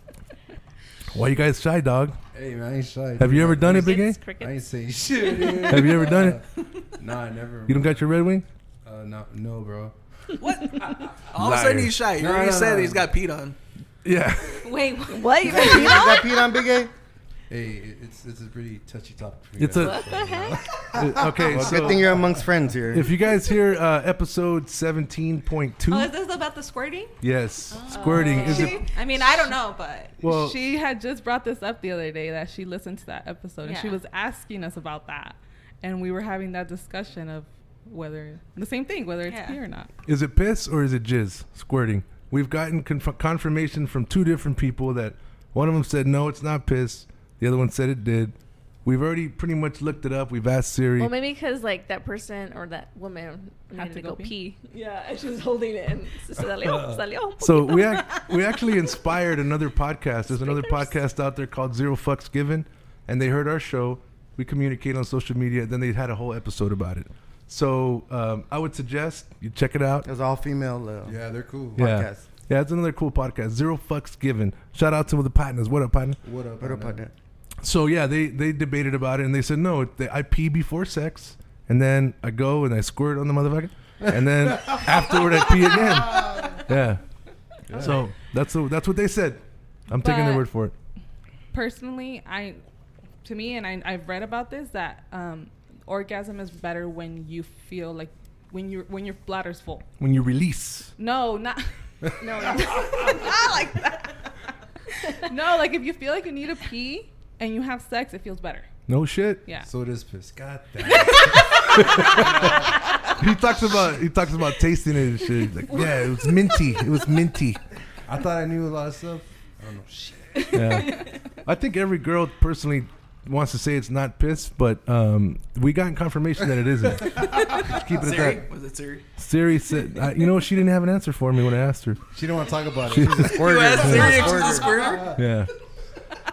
Why you guys shy, dog? Hey man, I ain't shy. Have you ever done it, Big A? Crickets, I ain't crickets. saying shit. dude. Have you ever done it? nah, I never. You don't got your red wing? Uh, no, no, bro. All of a sudden Liar. he's shy. You No, already no, said no. he's got peed on. Yeah. Wait. What? What? You Is that Pete on Big A? Hey, it- it's it's a pretty touchy topic. For me, It's a okay. Good So thing you're amongst friends here. if you guys hear uh, episode seventeen point two, Oh, is this about the squirting? yes, squirting is it? I mean, I don't know, but Well, she had just brought this up the other day that she listened to that episode and she Yeah. was asking us about that, and we were having that discussion of whether the same thing, whether it's Yeah. pee or not. is it piss or is it jizz? Squirting. We've gotten conf- confirmation from two different people that one of them said no, it's not piss. The other one said it did. We've already pretty much looked it up. We've asked Siri. Well, maybe because like that person or that woman had to go, pee. Yeah, and she was holding it. And se salió, salió. un So poquito. we act, we actually inspired another podcast. There's another podcast out there called Zero Fucks Given, and they heard our show. We communicate on social media. Then they had a whole episode about it. So um, I would suggest you check it out. it was all female. Uh, yeah, they're cool. Yeah, podcast. yeah, it's another cool podcast. Zero Fucks Given. Shout out to the partners. What up, partner? What up? What up, partner? partner? So yeah, they they debated about it and they said no, it- they, I pee before sex and then I go and I squirt on the motherfucker and then afterward I pee again. Yeah. So that's the, that's what they said. I'm taking their But- word for it. personally, I to me, and I, I've read about this that um, orgasm is better when you feel like when you when your bladder's full. When you release, No, not no, no. no. Like if you feel like you need to pee and you have sex, it feels better. no shit. Yeah. So it is piss. God damn. He talks about he talks about tasting it and shit. He's Like yeah, it was minty. It was minty. I thought I knew a lot of stuff. I don't know shit. Yeah. I think every girl personally wants to say it's not piss, but um, we got confirmation that it isn't. Just keep it at that. Siri? Was it Siri? Siri said, I, "You know, she didn't have an answer for me when I asked her." She didn't want to talk about it. She's a You squirter. Oh, asked Siri if she's a squirter? Yeah.